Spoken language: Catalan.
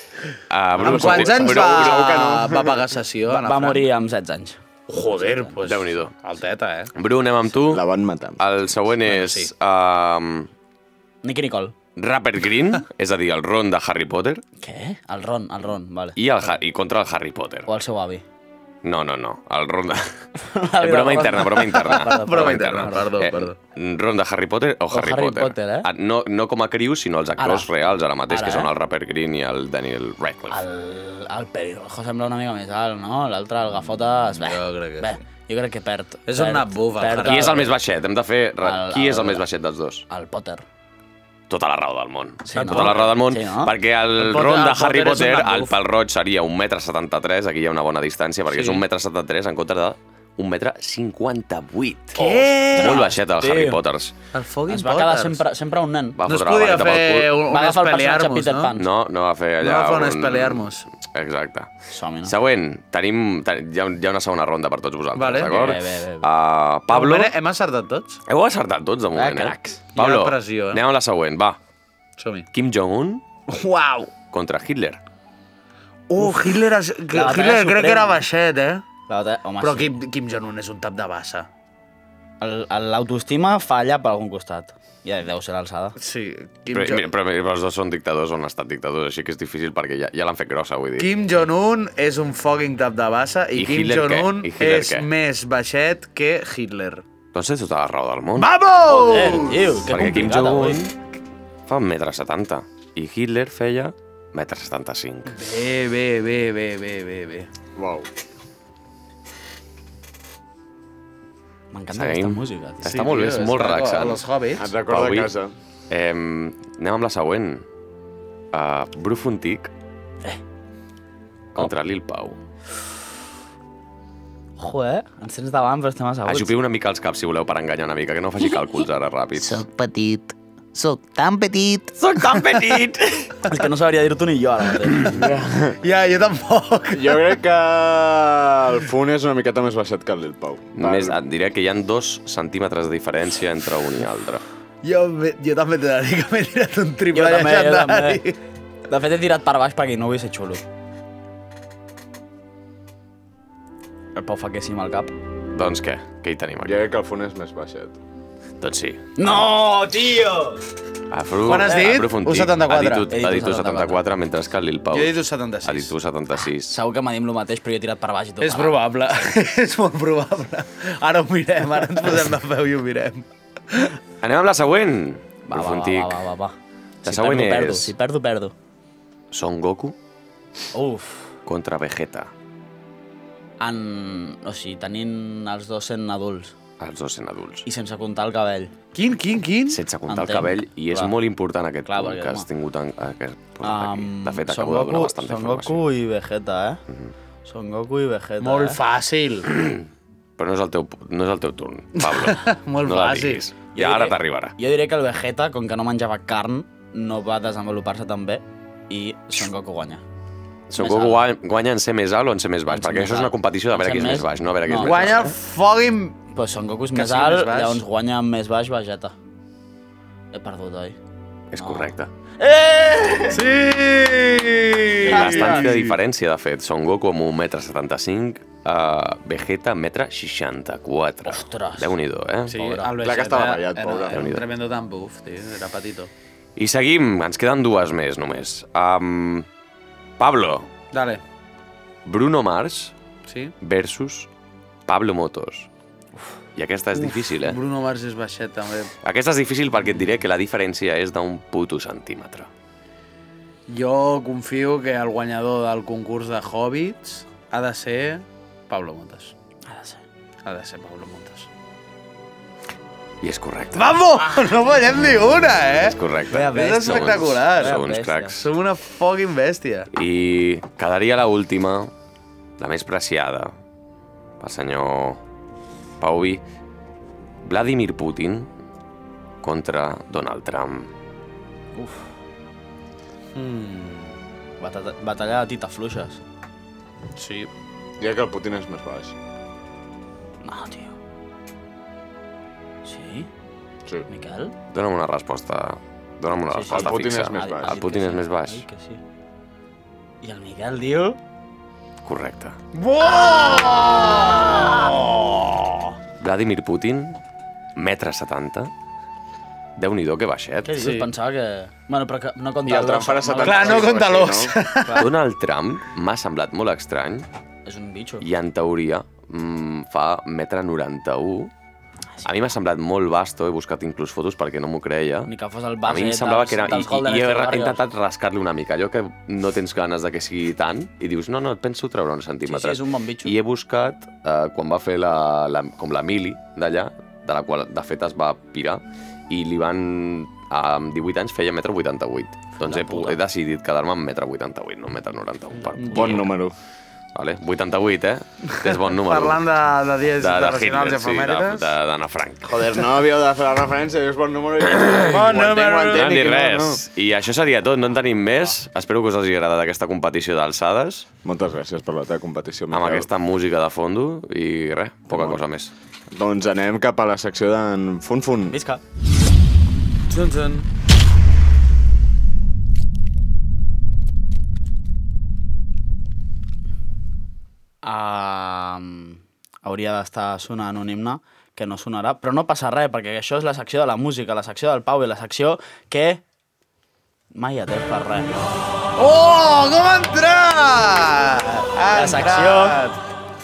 Uh, Amb quants anys va, va pagar sessió, Anna Va Frank? morir amb 16 anys. Joder, pues... déu nhi Alteta, eh? Bru, anem amb tu. La van matar. El següent és... sí. Um, Nicky Nicole. Rapper Green, és a dir, el Ron de Harry Potter, Què? El Ron, el Ron, vale. i, el ha i contra el Harry Potter. O el seu avi. No, no, no, el Ron de... Eh, broma interna, broma interna. Perdó, Broma interna, perdó, Eh, perdó. Ron de Harry Potter o, Harry, Harry Potter. Potter, eh? Ah, No, no com a criu, sinó els actors Ara. reals ara mateix, Ara, que són eh? el Rapper Green i el Daniel Radcliffe. El, el Pelirrojo sembla una mica més alt, no? L'altre, el Gafotes... Bé, Jo crec que bé, sí. jo crec que perd. És un perd- nap buf, el perd Harry. Qui és el més baixet? Hem de fer... El- Qui és el el- més baixet dels dos? El Potter. Tota la raó del món. Sí, no? Tota la raó del món, Sí, no? perquè el, El Potter- ron de el Potter Harry és un Potter, nat el buf. pal roig seria 1,73 m, aquí hi ha una bona distància, perquè Sí. és 1,73 m en contra de 1,58 m. Què? Molt baixet el Tio. Harry Potters. El Foggy Es va quedar sempre, sempre un nen. Va No es fotre la podia vareta pel fer cul. un, Va un agafar el personatge espelearmos, Peter no? Pan. No, no va fer allà... No va fer un espelearmos. Exacte. Som-hi, no? Següent, tenim, ten hi, ha, hi ha una segona ronda per tots vosaltres, Vale. d'acord? Bé, bé, bé, bé. Uh, Pablo, Bueno, Hem encertat tots? heu acertat tots de moment, eh? cracs. Pablo, Ah, Hi ha pressió, eh? anem a la següent, va. Som-hi. Kim Jong-un Uau! contra Hitler. Uh, Hitler, es... batalla Hitler crec que suprema. era baixet, eh? La veritat, Home, Però sí. Kim, Kim Jong-un és un tap de bassa. El- el- L'autoestima falla per algun costat. Ja deu ser l'alçada. Sí, Kim Però, mira, Jong-un... però, però els dos són dictadors o han estat dictadors, així que és difícil perquè ja, ja l'han fet grossa, vull dir. Kim Jong-un és un fucking tap de bassa i, I Kim Hitler què? Jong-un I Hitler és què? més baixet que Hitler. Doncs té tota la raó del món. Vamos! Joder, tio, que perquè Kim complicat, avui. Jong-un fa un metre setanta i Hitler feia metre setanta cinc. Bé, bé, bé, bé, bé, bé, bé. Uau. M'encanta aquesta Seguim. música, tio. Està molt bé, és molt relaxant. Els hobbits. Et recorda Avui- a casa. Eh, anem amb la següent. Uh, Bru Fontic eh. contra Lil Pau. Ojo, eh? Ens tens davant, però estem asseguts. Ajupiu Ah, una mica els caps, si voleu, per enganyar una mica, que no faci càlculs ara ràpids. petit. Soc tan petit. Soc tan petit! És que no sabria dir-t'ho ni jo ara mateix. Ja, jo tampoc. Jo crec que el Fun és una miqueta més baixet que el Lil Pau. Més, et diré que hi han dos centímetres de diferència entre un i altre. Jo, me- jo també t'he de dir que m'he tirat un triple Jo també, jo llegendari. De fet, he tirat per baix perquè no vull ser xulo. El Pau fa que sí amb el cap. Doncs què? Què hi tenim Jo aquí? crec que el Fun és més baixet. Doncs sí. No, tio! Afro, Quan has dit? Aprofundir. 1,74. Ha dit, He dit un- ha dit 1,74, 74, mentre que el Lil Pau... Jo he dit 1,76. Ha dit 1,76. Segur que m'ha dit el mateix, però jo he tirat per baix i tot. És probable, és molt probable. Ara ho mirem, ara ens posem de peu i ho mirem. Anem amb la següent. Va, va, va, Profundic. va, va, va. La següent perdo, perdo. és- Si perdo, perdo. Son Goku Uf. contra Vegeta. En... O sigui, tenint els dos sent adults Els dos sent adults. i sense comptar el cabell. Quin, quin, quin? Sense comptar el Entenc, cabell, i és clar. molt important aquest Clar, punt perquè, que has home. tingut en, aquest punt aquí. De fet, Son acabo de donar Goku- bastanta Son informació. Mhm. Goku i Vegeta, eh? Son Goku i Vegeta, Molt eh? fàcil. Però no és el teu, no és el teu turn, Pablo. Molt no la fàcil. diguis. Jo I ara diré- t'arribarà. Jo diré que el Vegeta, com que no menjava carn, no va desenvolupar-se tan bé i Son Goku guanya. Son Més Goku alt. guany- guanya en ser més alt o en ser més baix? En ser Perquè més això és una alt. competició de En veure ser qui és més més- baix, no a veure qui és No. més Guanya el alt. fucking... Però Son Goku és Que més sigui més alt, baix. llavors guanya amb més baix Vegeta. He perdut, oi? És correcte. Eh! Sí! Bastant de diferència, de fet. Son Goku amb 1,75 m, uh, Vegeta 1,64 m. Ostres. Déu-n'hi-do, eh? Sí, Pobre. el Clar que Vegeta estava ratllat, era- pobre. Era un Déu-n'hi-do. tremendo tambuf, tio, era petito. I seguim, ens queden dues més només. Um, Pablo, Dale. Bruno Mars Sí? versus Pablo Motos. I aquesta és Uf, difícil, eh? Bruno Mars és baixet, també. Aquesta és difícil perquè et diré que la diferència és d'un puto centímetre. Jo confio que el guanyador del concurs de Hobbits ha de ser Pablo Montes. Ha de ser. Ha de ser Pablo Montes. I és correcte. Vamos! No fallem ni una, eh? És correcte. És espectacular. Som uns, som uns cracs. Som una fucking bèstia. I quedaria la última, la més preciada, el senyor Pauvi, Vladimir Putin contra Donald Trump. Uf. Mm. Batata, batalla de tites fluixes. Sí. Ja que el Putin és més baix. No, tio. Sí? Sí. Miquel? Dona'm una resposta. Dona'm una Sí, sí. resposta El Putin fixa. és més baix. El Putin és més baix. Ai, que sí. I el Miquel diu... Correcte. Oh! Vladimir Putin, metre 70. Déu-n'hi-do, que baixet. Què dius? Sí. Pensava que... Bueno, però que no compta I el Trump farà 70 Clar, no compta l'os. Donald Trump m'ha semblat molt estrany És un bitxo. i en teoria mm, fa metre 91. A mi m'ha semblat molt vasto, he buscat inclús fotos perquè no m'ho creia. Ni que fos el A base mi em semblava dels, que era... I, dels Golden i, i he, State he Warriors. intentat rascar-li una mica. Allò que no tens ganes de que sigui tant i dius, no, no, et penso treure uns centímetres. Sí, sí, és un bon bitxo. I he buscat, eh, quan va fer la, la, com la mili d'allà, de la qual de fet es va pirar, i li van... Amb 18 anys feia 1,88 m. Doncs he, pu- he decidit quedar-me amb 1,88 m, no 1,91 m. Per... Bon número. Vale, 88, eh? És bon número. Parlant de, de dies de internacionals Hitler, sí, i efemèrides. de- de- d'Anna Frank. Joder, no havíeu de fer la referència, és bon número. i- Bon Ho entenc, número. ho entenc, No hem dit i que no, res. I això seria tot, no en tenim més. Espero que us hagi agradat aquesta competició d'alçades. Moltes gràcies per la teva competició, Amb aquesta música de fondo i res, poca cosa més. no. Doncs anem cap a la secció d'en Fun Fun. Visca. Zun, zun. um, hauria d'estar sonant un himne que no sonarà, però no passa res, perquè això és la secció de la música, la secció del Pau i la secció que mai et per res. Oh, com ha entrat! La secció